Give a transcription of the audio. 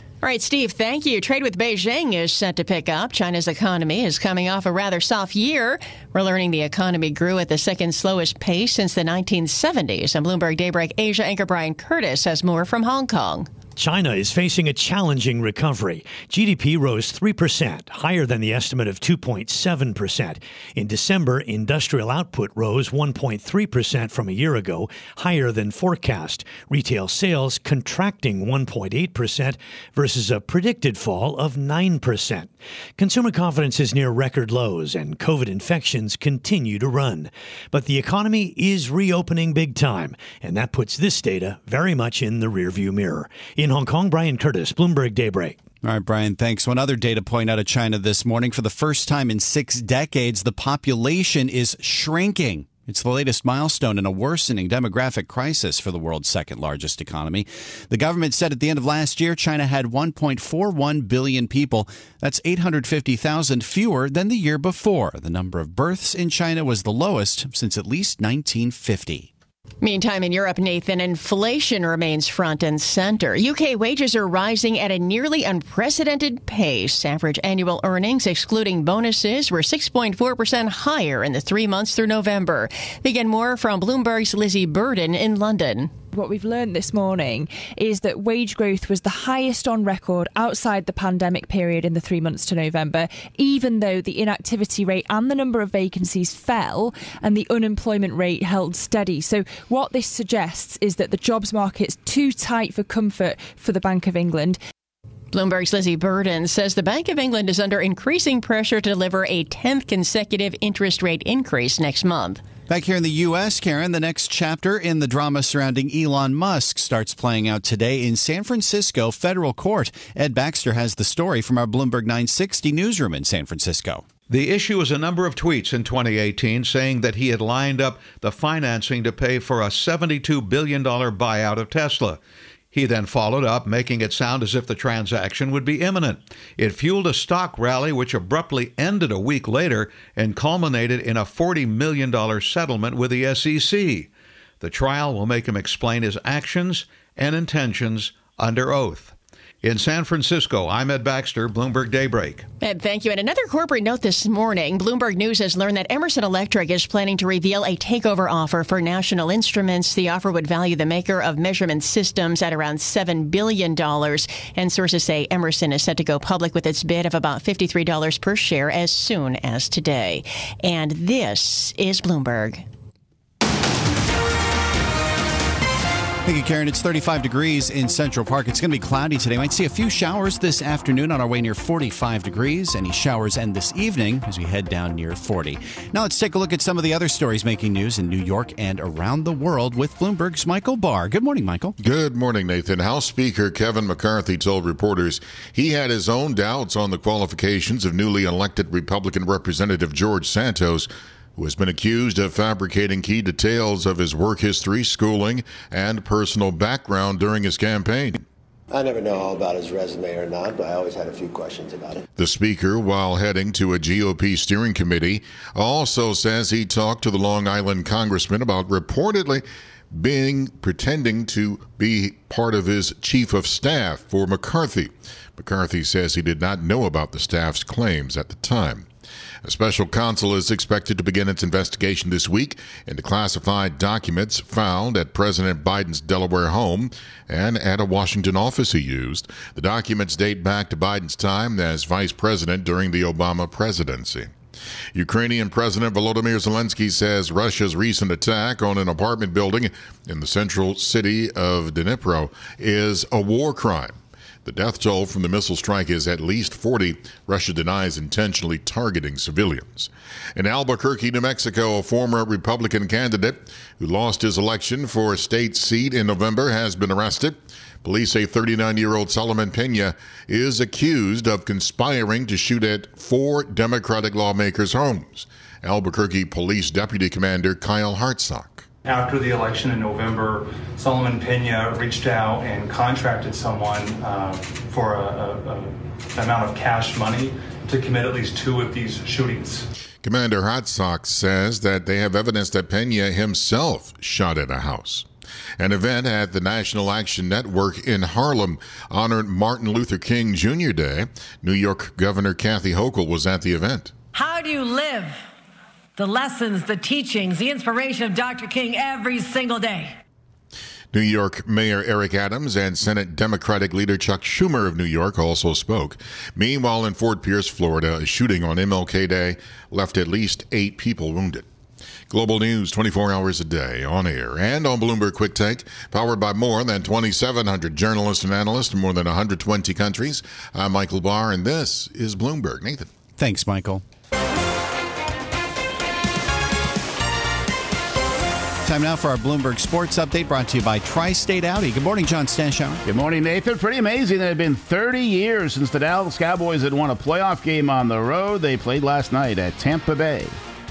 All right, Steve, thank you. Trade with Beijing is set to pick up. China's economy is coming off a rather soft year. We're learning the economy grew at the second slowest pace since the 1970s. And Bloomberg Daybreak Asia anchor Brian Curtis has more from Hong Kong. China is facing a challenging recovery. GDP rose 3%, higher than the estimate of 2.7%. In December, industrial output rose 1.3% from a year ago, higher than forecast. Retail sales contracting 1.8% versus a predicted fall of 9%. Consumer confidence is near record lows and COVID infections continue to run. But the economy is reopening big time, and that puts this data very much in the rearview mirror. In Hong Kong, Brian Curtis, Bloomberg Daybreak. All right, Brian, thanks. One other data point out of China this morning. For the first time in six decades, the population is shrinking. It's the latest milestone in a worsening demographic crisis for the world's second largest economy. The government said at the end of last year, China had 1.41 billion people. That's 850,000 fewer than the year before. The number of births in China was the lowest since at least 1950. Meantime, in Europe, Nathan, inflation remains front and center. UK wages are rising at a nearly unprecedented pace. Average annual earnings, excluding bonuses, were 6.4% higher in the three months through November. Begin more from Bloomberg's Lizzie Burden in London what we've learned this morning is that wage growth was the highest on record outside the pandemic period in the three months to November, even though the inactivity rate and the number of vacancies fell and the unemployment rate held steady. So, what this suggests is that the jobs market's too tight for comfort for the Bank of England. Bloomberg's Lizzie Burden says the Bank of England is under increasing pressure to deliver a 10th consecutive interest rate increase next month. Back here in the U.S., Karen, the next chapter in the drama surrounding Elon Musk starts playing out today in San Francisco federal court. Ed Baxter has the story from our Bloomberg 960 newsroom in San Francisco. The issue is a number of tweets in 2018 saying that he had lined up the financing to pay for a $72 billion buyout of Tesla. He then followed up, making it sound as if the transaction would be imminent. It fueled a stock rally, which abruptly ended a week later and culminated in a $40 million settlement with the SEC. The trial will make him explain his actions and intentions under oath. In San Francisco, I'm Ed Baxter, Bloomberg Daybreak. Ed, thank you. And another corporate note this morning Bloomberg News has learned that Emerson Electric is planning to reveal a takeover offer for National Instruments. The offer would value the maker of measurement systems at around $7 billion. And sources say Emerson is set to go public with its bid of about $53 per share as soon as today. And this is Bloomberg. Thank you, Karen. It's 35 degrees in Central Park. It's going to be cloudy today. Might see a few showers this afternoon on our way near 45 degrees. Any showers end this evening as we head down near 40. Now let's take a look at some of the other stories making news in New York and around the world with Bloomberg's Michael Barr. Good morning, Michael. Good morning, Nathan. House Speaker Kevin McCarthy told reporters he had his own doubts on the qualifications of newly elected Republican Representative George Santos who has been accused of fabricating key details of his work history, schooling, and personal background during his campaign. I never know all about his resume or not, but I always had a few questions about it. The speaker, while heading to a GOP steering committee, also says he talked to the Long Island congressman about reportedly being pretending to be part of his chief of staff for McCarthy. McCarthy says he did not know about the staff's claims at the time. A special counsel is expected to begin its investigation this week into classified documents found at President Biden's Delaware home and at a Washington office he used. The documents date back to Biden's time as vice president during the Obama presidency. Ukrainian President Volodymyr Zelensky says Russia's recent attack on an apartment building in the central city of Dnipro is a war crime. The death toll from the missile strike is at least 40. Russia denies intentionally targeting civilians. In Albuquerque, New Mexico, a former Republican candidate who lost his election for a state seat in November has been arrested. Police say 39 year old Solomon Pena is accused of conspiring to shoot at four Democratic lawmakers' homes. Albuquerque Police Deputy Commander Kyle Hartsock. After the election in November, Solomon Pena reached out and contracted someone uh, for a, a, a, amount of cash money to commit at least two of these shootings. Commander Hartsock says that they have evidence that Pena himself shot at a house. An event at the National Action Network in Harlem honored Martin Luther King Jr. Day. New York Governor Kathy Hochul was at the event. How do you live? the lessons, the teachings, the inspiration of Dr. King every single day. New York Mayor Eric Adams and Senate Democratic leader Chuck Schumer of New York also spoke. Meanwhile, in Fort Pierce, Florida, a shooting on MLK Day left at least eight people wounded. Global news 24 hours a day on air and on Bloomberg Quick Take, powered by more than 2,700 journalists and analysts in more than 120 countries. I'm Michael Barr, and this is Bloomberg. Nathan. Thanks, Michael. Time now for our Bloomberg Sports Update brought to you by Tri State Audi. Good morning, John Stashower. Good morning, Nathan. Pretty amazing that it had been 30 years since the Dallas Cowboys had won a playoff game on the road. They played last night at Tampa Bay.